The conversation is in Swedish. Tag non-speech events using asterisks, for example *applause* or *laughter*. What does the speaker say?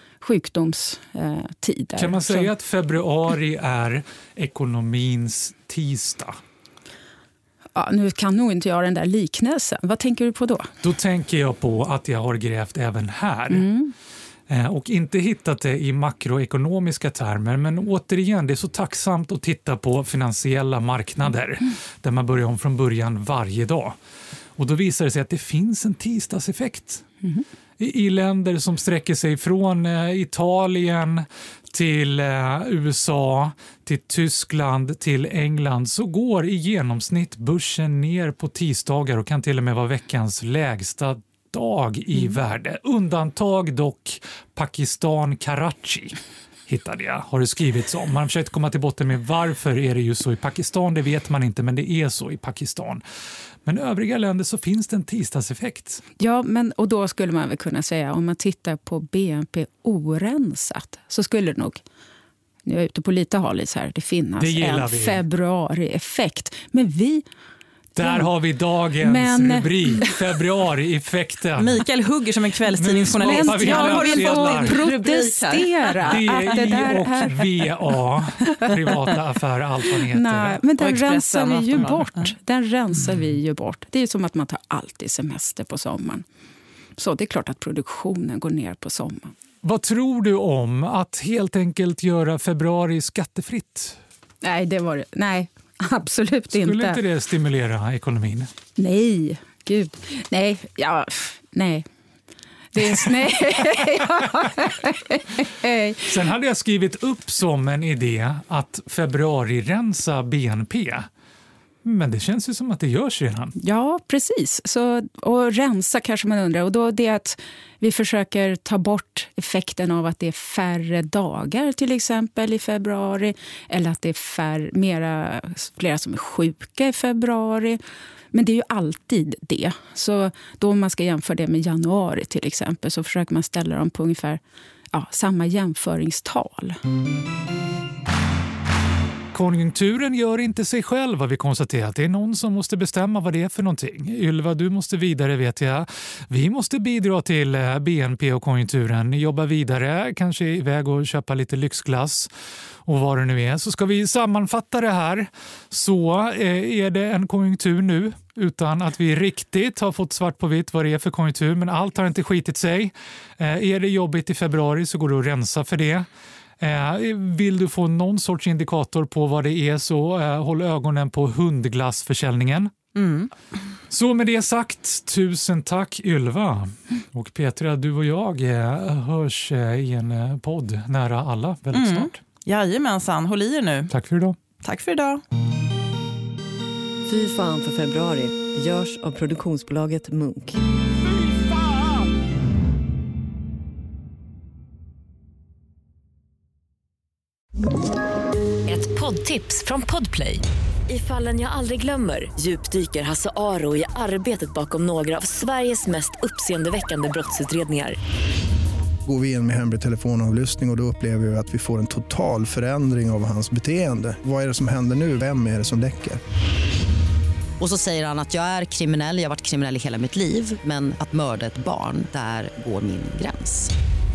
sjukdomstider. Kan man säga att februari är ekonomins tisdag? Ja, nu kan nog inte jag den där liknelsen. Vad tänker du på då? Då tänker jag på att jag har grävt även här. Mm. Eh, och inte hittat det i makroekonomiska termer, men återigen, det är så tacksamt att titta på finansiella marknader mm. där man börjar om från början varje dag. Och då visar det sig att det finns en tisdagseffekt. Mm i, länder som sträcker sig från eh, Italien till eh, USA, till Tyskland, till England så går i genomsnitt börsen ner på tisdagar och kan till och med vara veckans lägsta dag i mm. värde. Undantag dock Pakistan, Karachi hittade jag, har det skrivits om. Man har försökt komma till botten med varför är det just så i Pakistan, det vet man inte, men det är så i Pakistan. Men i övriga länder så finns det en tisdagseffekt. Ja, men, och då skulle man väl kunna säga om man tittar på BNP orensat så skulle det nog nu är jag ute på lite halis här, det finnas Det en februarieffekt. Men vi... Där har vi dagens Men- rubrik, februarieffekten. Mikael hugger som en kvällstidningsjournalist. vi Jag vill protestera att det där och är... VA, privata affärer, allt vad det heter. Nej, men den rensar vi ju bort. Den rensar vi ju bort. Det är som att man tar alltid semester på sommaren. Så det är klart att produktionen går ner på sommaren. Vad tror du om att helt enkelt göra februari skattefritt? Nej, det var det. Nej, *laughs* absolut Skulle inte. inte det stimulera ekonomin? Nej, gud. Nej, ja, nej. Det är... Nej. *laughs* *laughs* Sen hade jag skrivit upp som en idé att februari-rensa BNP. Men det känns ju som att det görs redan. Ja, precis. Så, och rensa kanske man undrar. Och då det att vi försöker ta bort effekten av att det är färre dagar till exempel i februari. Eller att det är färre, mera, flera som är sjuka i februari. Men det är ju alltid det. Så då om man ska jämföra det med januari till exempel så försöker man ställa dem på ungefär ja, samma jämföringstal. Konjunkturen gör inte sig själv har vi konstaterat. Det är någon som måste bestämma vad det är för någonting. Ylva, du måste vidare vet jag. Vi måste bidra till eh, BNP och konjunkturen. Jobba vidare, kanske iväg och köpa lite lyxglass och vad det nu är. Så ska vi sammanfatta det här så eh, är det en konjunktur nu utan att vi riktigt har fått svart på vitt vad det är för konjunktur. Men allt har inte skitit sig. Eh, är det jobbigt i februari så går det att rensa för det. Eh, Vill du få någon sorts indikator på vad det är så eh, håll ögonen på hundglassförsäljningen. Så med det sagt, tusen tack Ylva. Och Petra, du och jag eh, hörs i en podd nära alla väldigt Mm. snart. Jajamensan, håll i er nu. Tack för idag. Tack för idag. Fy fan för februari görs av produktionsbolaget Munk. Ett poddtips från Podplay. I fallen jag aldrig glömmer djupdyker Hasse Aro i arbetet bakom några av Sveriges mest uppseendeväckande brottsutredningar. Går vi in med hemlig telefonavlyssning och, och då upplever vi att vi får en total förändring av hans beteende. Vad är det som händer nu? Vem är det som läcker? Och så säger han att jag är kriminell, jag har varit kriminell i hela mitt liv men att mörda ett barn, där går min gräns.